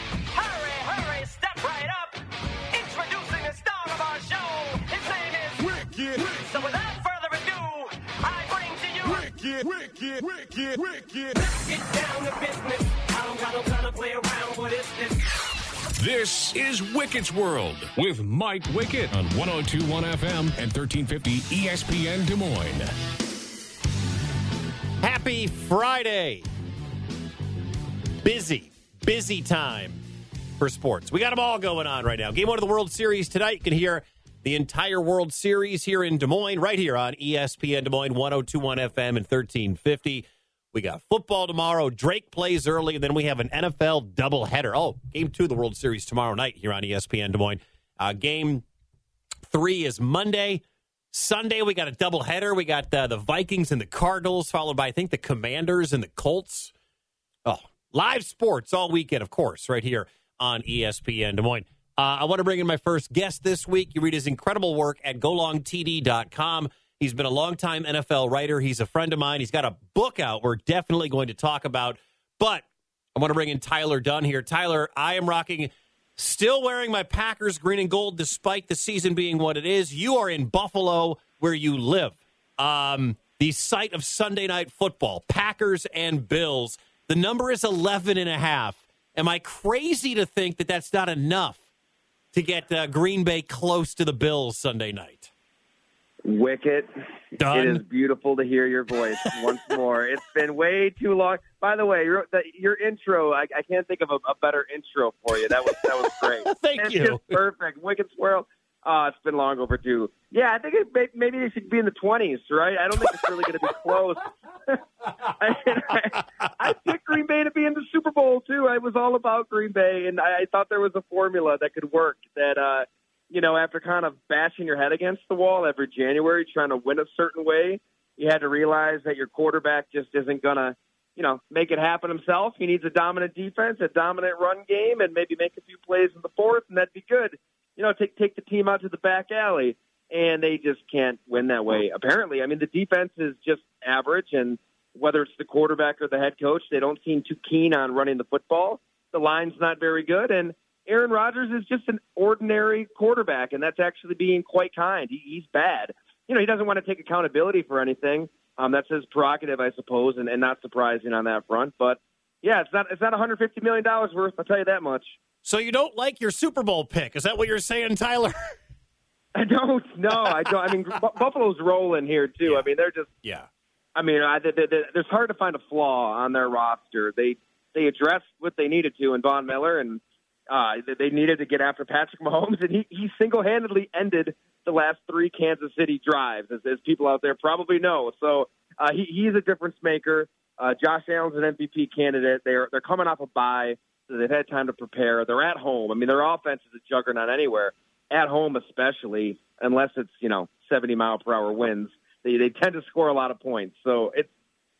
wicked, wicked, wicked. Get down to business. I don't got no time to play around. What is this? This is Wickett's World with Mike Wicket on 1021 FM and 1350 ESPN Des Moines. Happy Friday. Busy, busy time for sports. We got them all going on right now. Game one of the World Series tonight. You can hear the entire World Series here in Des Moines, right here on ESPN Des Moines, 1021 FM and 1350. We got football tomorrow. Drake plays early, and then we have an NFL doubleheader. Oh, game two of the World Series tomorrow night here on ESPN Des Moines. Uh, game three is Monday. Sunday, we got a doubleheader. We got uh, the Vikings and the Cardinals, followed by, I think, the Commanders and the Colts. Oh, live sports all weekend, of course, right here on ESPN Des Moines. Uh, I want to bring in my first guest this week. You read his incredible work at golongtd.com. He's been a longtime NFL writer. He's a friend of mine. He's got a book out we're definitely going to talk about. But I want to bring in Tyler Dunne here. Tyler, I am rocking, still wearing my Packers green and gold despite the season being what it is. You are in Buffalo where you live. Um, the site of Sunday night football, Packers and Bills. The number is 11 and a half. Am I crazy to think that that's not enough to get uh, Green Bay close to the Bills Sunday night? Wickett. Done. It is beautiful to hear your voice once more. It's been way too long. By the way, your, the, your intro, I, I can't think of a, a better intro for you. That was that was great. Thank it's you. perfect. Wickett's World. Oh, it's been long overdue. Yeah, I think it, may- maybe they should be in the 20s, right? I don't think it's really going to be close. I, I, I picked Green Bay to be in the Super Bowl, too. I was all about Green Bay, and I, I thought there was a formula that could work that, uh, you know, after kind of bashing your head against the wall every January trying to win a certain way, you had to realize that your quarterback just isn't going to, you know, make it happen himself. He needs a dominant defense, a dominant run game, and maybe make a few plays in the fourth, and that'd be good. You know, take take the team out to the back alley, and they just can't win that way. Apparently, I mean, the defense is just average, and whether it's the quarterback or the head coach, they don't seem too keen on running the football. The line's not very good, and Aaron Rodgers is just an ordinary quarterback, and that's actually being quite kind. He, he's bad. You know, he doesn't want to take accountability for anything. Um, that's his prerogative, I suppose, and, and not surprising on that front. But yeah, it's not it's not 150 million dollars worth. I'll tell you that much. So you don't like your Super Bowl pick? Is that what you're saying, Tyler? I don't. No, I don't. I mean, Bu- Buffalo's rolling here too. Yeah. I mean, they're just. Yeah. I mean, I, they, they, there's hard to find a flaw on their roster. They they addressed what they needed to in Von Miller, and uh, they- needed to get after Patrick Mahomes, and he, he single-handedly ended the last three Kansas City drives, as, as people out there probably know. So uh, he, he's a difference maker. Uh, Josh Allen's an MVP candidate. They're they're coming off a bye, they've had time to prepare. They're at home. I mean, their offense is a juggernaut anywhere. At home, especially, unless it's you know 70 mile per hour winds, they they tend to score a lot of points. So it's